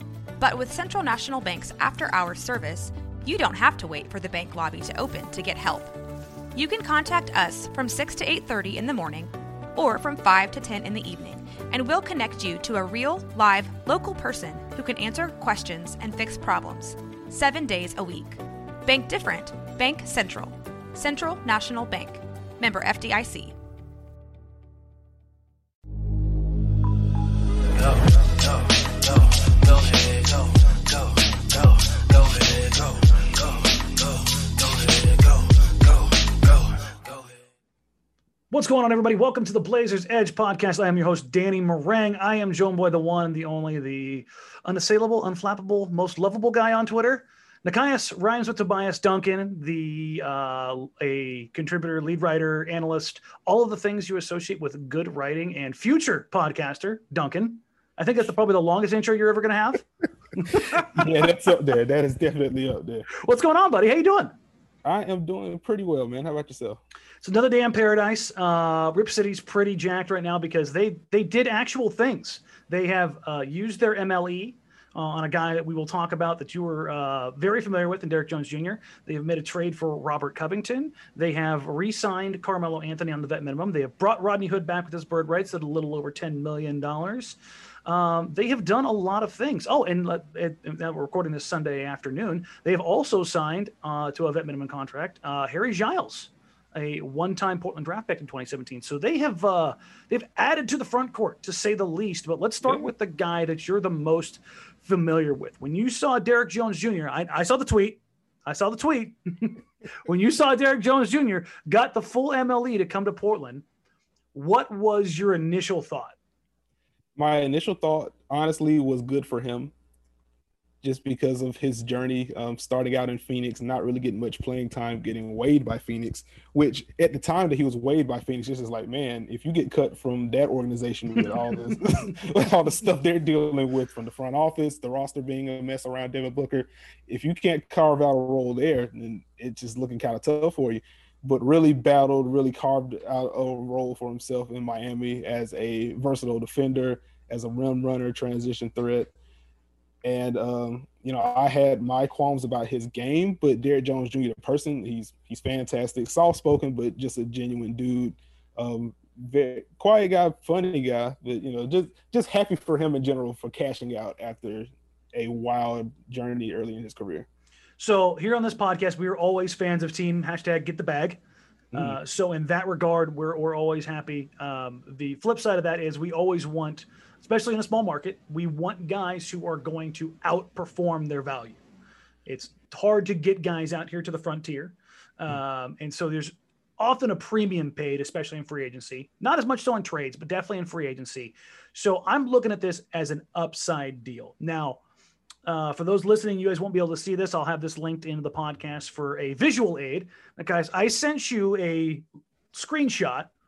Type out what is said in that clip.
But with Central National Bank's after hours service, you don't have to wait for the bank lobby to open to get help. You can contact us from 6 to 8:30 in the morning or from 5 to 10 in the evening, and we'll connect you to a real, live, local person who can answer questions and fix problems 7 days a week. Bank different. Bank Central. Central National Bank. Member FDIC. What's going on, everybody? Welcome to the Blazers Edge podcast. I am your host, Danny Marang. I am Joan Boy, the one, the only, the unassailable, unflappable, most lovable guy on Twitter. Nekias rhymes with Tobias Duncan, the uh, a contributor, lead writer, analyst, all of the things you associate with good writing and future podcaster, Duncan. I think that's probably the longest intro you're ever going to have. yeah, that's up there. That is definitely up there. What's going on, buddy? How you doing? I am doing pretty well, man. How about yourself? It's another day in paradise. Uh, Rip City's pretty jacked right now because they they did actual things. They have uh, used their MLE uh, on a guy that we will talk about that you were uh, very familiar with, and Derrick Jones Jr. They have made a trade for Robert Covington. They have re-signed Carmelo Anthony on the vet minimum. They have brought Rodney Hood back with his bird rights at a little over ten million dollars. Um, they have done a lot of things. Oh, and let, it, now we're recording this Sunday afternoon. They have also signed uh, to a vet minimum contract uh, Harry Giles, a one-time Portland draft pick in 2017. So they have uh, they've added to the front court to say the least. But let's start with the guy that you're the most familiar with. When you saw Derrick Jones Jr., I, I saw the tweet. I saw the tweet. when you saw Derrick Jones Jr. got the full MLE to come to Portland, what was your initial thought? My initial thought, honestly, was good for him, just because of his journey, um, starting out in Phoenix, not really getting much playing time, getting weighed by Phoenix. Which at the time that he was weighed by Phoenix, just is like, man, if you get cut from that organization with all this, with all the stuff they're dealing with from the front office, the roster being a mess around Devin Booker, if you can't carve out a role there, then it's just looking kind of tough for you but really battled, really carved out a role for himself in Miami as a versatile defender, as a rim runner, transition threat. And um, you know, I had my qualms about his game, but Derrick Jones Jr. the person, he's he's fantastic, soft spoken, but just a genuine dude. Um, very quiet guy, funny guy, but you know, just just happy for him in general for cashing out after a wild journey early in his career. So here on this podcast, we are always fans of team hashtag get the bag. Uh, Mm. so in that regard, we're, we're always happy. Um, the flip side of that is we always want, especially in a small market, we want guys who are going to outperform their value. It's hard to get guys out here to the frontier. Um, and so there's often a premium paid, especially in free agency. Not as much so in trades, but definitely in free agency. So I'm looking at this as an upside deal. Now, uh, for those listening, you guys won't be able to see this. I'll have this linked into the podcast for a visual aid. Now, guys, I sent you a screenshot